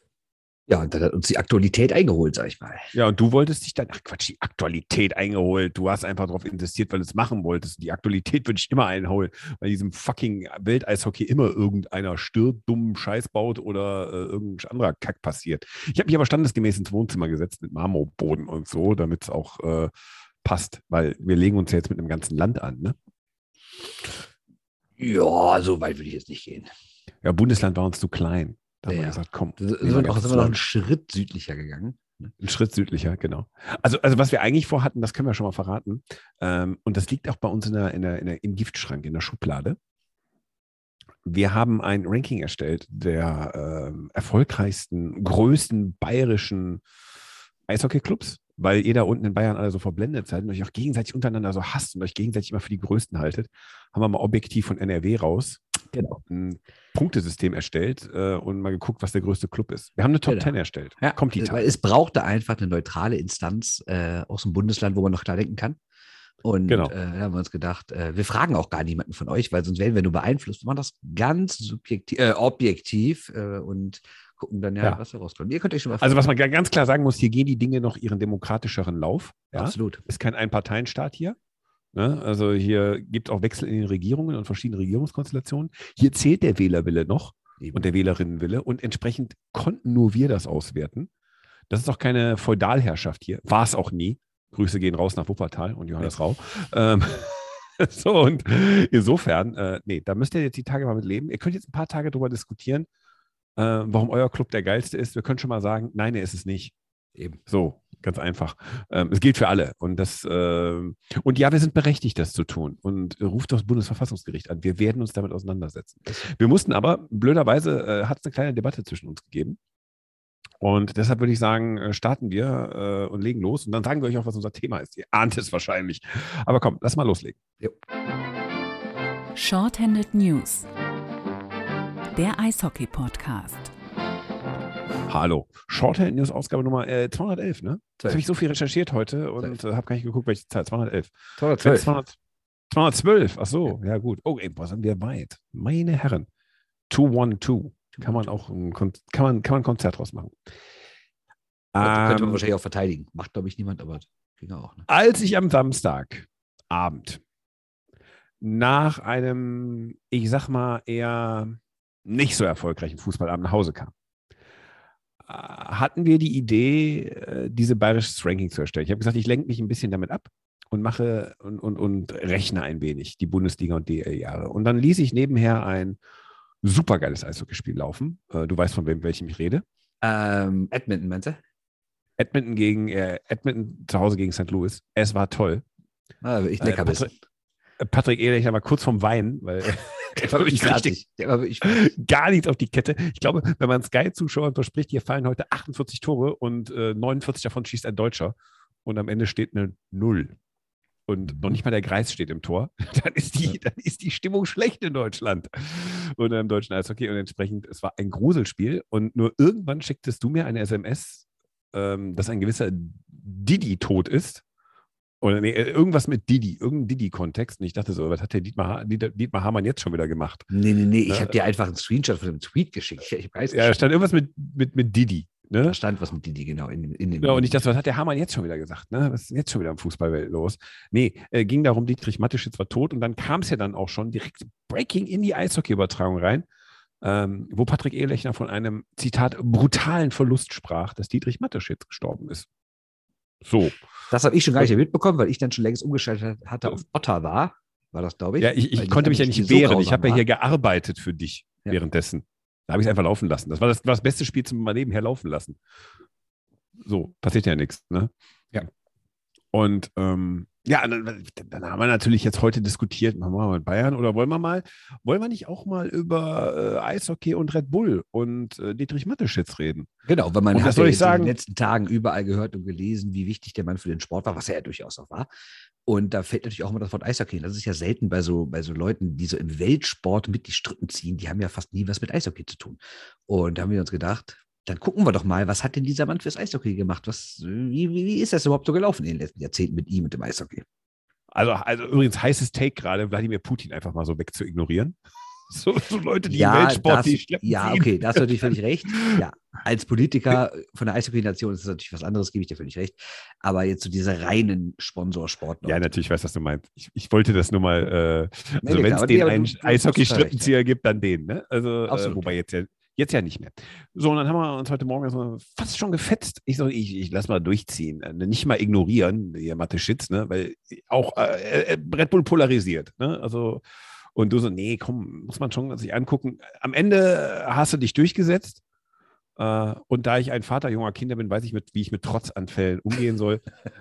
Ja, und dann hat uns die Aktualität eingeholt, sag ich mal. Ja, und du wolltest dich dann, ach Quatsch, die Aktualität eingeholt. Du hast einfach darauf investiert, weil du es machen wolltest. Die Aktualität würde ich immer einholen, weil diesem fucking Welteishockey immer irgendeiner stirbt, dummen Scheiß baut oder äh, irgendein anderer Kack passiert. Ich habe mich aber standesgemäß ins Wohnzimmer gesetzt mit Marmorboden und so, damit es auch äh, passt, weil wir legen uns ja jetzt mit einem ganzen Land an, ne? Ja, so weit würde ich jetzt nicht gehen. Ja, Bundesland war uns zu klein. Da haben Ja. wir gesagt, komm. Sind nehmen wir, noch, sind wir noch einen. Schritt südlicher gegangen. Ein Schritt südlicher, genau. Also, also was wir eigentlich vorhatten, das können wir schon mal verraten. Ähm, und das liegt auch bei uns in der, in der, in der, im Giftschrank, in der Schublade. Wir haben ein Ranking erstellt der ähm, erfolgreichsten, größten bayerischen Eishockeyclubs, weil ihr da unten in Bayern alle so verblendet seid und euch auch gegenseitig untereinander so hasst und euch gegenseitig immer für die Größten haltet, haben wir mal objektiv von NRW raus Genau. ein Punktesystem erstellt äh, und mal geguckt, was der größte Club ist. Wir haben eine Top Genau. 10 erstellt. Ja, Kommt die weil Tage. es brauchte einfach eine neutrale Instanz äh, aus dem Bundesland, wo man noch klar denken kann. Und Genau. äh, da haben wir uns gedacht, äh, wir fragen auch gar niemanden von euch, weil sonst werden wir nur beeinflusst. Wir machen das ganz subjektiv, äh, objektiv äh, und gucken dann ja, Ja. was da rauskommt. Ihr könnt euch schon mal Also was man ga- ganz klar sagen muss, hier gehen die Dinge noch ihren demokratischeren Lauf. Ja? Absolut. Ist kein Einparteienstaat hier. Ne? Also hier gibt auch Wechsel in den Regierungen und verschiedene Regierungskonstellationen. Hier zählt der Wählerwille noch Eben. und der Wählerinnenwille und entsprechend konnten nur wir das auswerten. Das ist auch keine Feudalherrschaft hier. War es auch nie. Grüße gehen raus nach Wuppertal und Johannes Rau. Ähm, so und insofern, äh, nee, da müsst ihr jetzt die Tage mal mit leben. Ihr könnt jetzt ein paar Tage darüber diskutieren, äh, warum euer Club der geilste ist. Wir können schon mal sagen, nein, er ist es nicht. Eben. So, ganz einfach. Ähm, es gilt für alle. Und das, ähm, und ja, wir sind berechtigt, das zu tun. Und äh, ruft das Bundesverfassungsgericht an. Wir werden uns damit auseinandersetzen. Wir mussten aber, blöderweise, äh, hat es eine kleine Debatte zwischen uns gegeben. Und deshalb würde ich sagen, äh, starten wir äh, und legen los. Und dann sagen wir euch auch, was unser Thema ist. Ihr ahnt es wahrscheinlich. Aber komm, lass mal loslegen. Jo. Shorthanded News. Der Eishockey-Podcast. Hallo. Shorthand News Ausgabe Nummer äh, 211, ne? Jetzt habe ich so viel recherchiert heute und äh, habe gar nicht geguckt, welche Zahl. 211. Toll, 200, 212, ach so, ja gut. Oh, ey, boah, sind wir weit. Meine Herren. 212. Kann man auch ein, Kon kann man, kann man ein Konzert draus machen. könnte man Ähm, wahrscheinlich auch verteidigen. Macht, glaube ich, niemand, aber ging auch. Ne? als ich am Samstagabend nach einem, ich sag mal, eher nicht so erfolgreichen Fußballabend nach Hause kam, äh, hatten wir die Idee, äh, diese bayerisches Ranking zu erstellen. Ich habe gesagt, ich lenke mich ein bisschen damit ab und mache und, und, und rechne ein wenig die Bundesliga und DL-Jahre. Und dann ließ ich nebenher ein supergeiles Eishockeyspiel laufen. Äh, Du weißt, von wem welchem ich rede. Ähm, Edmonton, meinst du? Edmonton gegen äh, Edmonton zu Hause gegen St. Louis. Es war toll. Ah, ich lecker äh, Patrick Ehrlich war kurz vom Weinen, weil Der war wirklich richtig. Der war wirklich gar nichts auf die Kette. Ich glaube, wenn man Sky-Zuschauern verspricht, hier fallen heute 48 Tore und äh, 49 davon schießt ein Deutscher und am Ende steht eine Null. Und noch nicht mal der Kreis steht im Tor, dann ist die, dann ist die Stimmung schlecht in Deutschland und im deutschen Eishockey. Und entsprechend, es war ein Gruselspiel. Und nur irgendwann schicktest du mir eine SMS, ähm, dass ein gewisser Didi tot ist. Oder nee, äh, irgendwas mit Didi, irgendein Didi-Kontext. Und ich dachte so, was hat der Dietmar, Dietmar Hamann jetzt schon wieder gemacht? Nee, nee, nee. Ich Ne? habe dir einfach einen Screenshot von dem Tweet geschickt. Ich, ich habe alles Ja, stand irgendwas mit, mit, mit Didi. Ne? Da stand was mit Didi, genau. In, in dem Genau, und ich dachte, was hat der Hamann jetzt schon wieder gesagt? Ne? Was ist jetzt schon wieder im Fußballwelt los? Nee, äh, ging darum, Dietrich Mateschitz war tot und dann kam es ja dann auch schon direkt Breaking in die Eishockey-Übertragung rein, ähm, wo Patrick Ehlechner von einem, Zitat, brutalen Verlust sprach, dass Dietrich Mateschitz gestorben ist. So. das habe ich schon gar nicht mitbekommen, weil ich dann schon längst umgeschaltet hatte auf Ottawa. War das, glaube ich? Ja, ich, ich konnte mich ja nicht so wehren. Ich grausam habe ja hier gearbeitet für dich Ja. währenddessen. Da habe ich es einfach laufen lassen. Das war das, war das beste Spiel zum mal nebenher laufen lassen. So, passiert ja nichts. Ne? Ja. Und ähm, ja, dann, dann haben wir natürlich jetzt heute diskutiert, machen wir mal mit Bayern oder wollen wir mal, wollen wir nicht auch mal über äh, Eishockey und Red Bull und äh, Dietrich Mateschitz reden? Genau, weil man Und hat ja jetzt in sagen? den letzten Tagen überall gehört und gelesen, wie wichtig der Mann für den Sport war, was er ja durchaus auch war. Und da fällt natürlich auch immer das Wort Eishockey. Das ist ja selten bei so, bei so Leuten, die so im Weltsport mit die Strippen ziehen. Die haben ja fast nie was mit Eishockey zu tun. Und da haben wir uns gedacht, dann gucken wir doch mal, was hat denn dieser Mann fürs Eishockey gemacht? Was, wie, wie, wie ist das überhaupt so gelaufen in den letzten Jahrzehnten mit ihm und dem Eishockey? Also, also übrigens heißes Take gerade, Wladimir Putin einfach mal so weg zu ignorieren. So, so Leute, die ja, im Weltsport, das, die schleppen ja, okay, da hast du natürlich völlig recht. Ja, als Politiker von der Eishockey-Nation ist das natürlich was anderes, gebe ich dir völlig recht. Aber jetzt zu so dieser reinen Sponsorsport. Ja, natürlich, ich weiß, was du meinst. Ich, ich wollte das nur mal, äh, also wenn es den einen Eishockey-Strippenzieher gibt, dann den, ne? Also, äh, wobei jetzt ja, jetzt ja nicht mehr. So, und dann haben wir uns heute Morgen fast schon gefetzt. Ich so, ich, ich lass mal durchziehen. Äh, Nicht mal ignorieren, ihr Mathe Schitz, ne? Weil auch äh, äh, Red Bull polarisiert, ne? Also, und du so, nee, komm, muss man schon sich angucken. Am Ende hast du dich durchgesetzt. Äh, und da ich ein Vater junger Kinder bin, weiß ich, mit, wie ich mit Trotzanfällen umgehen soll.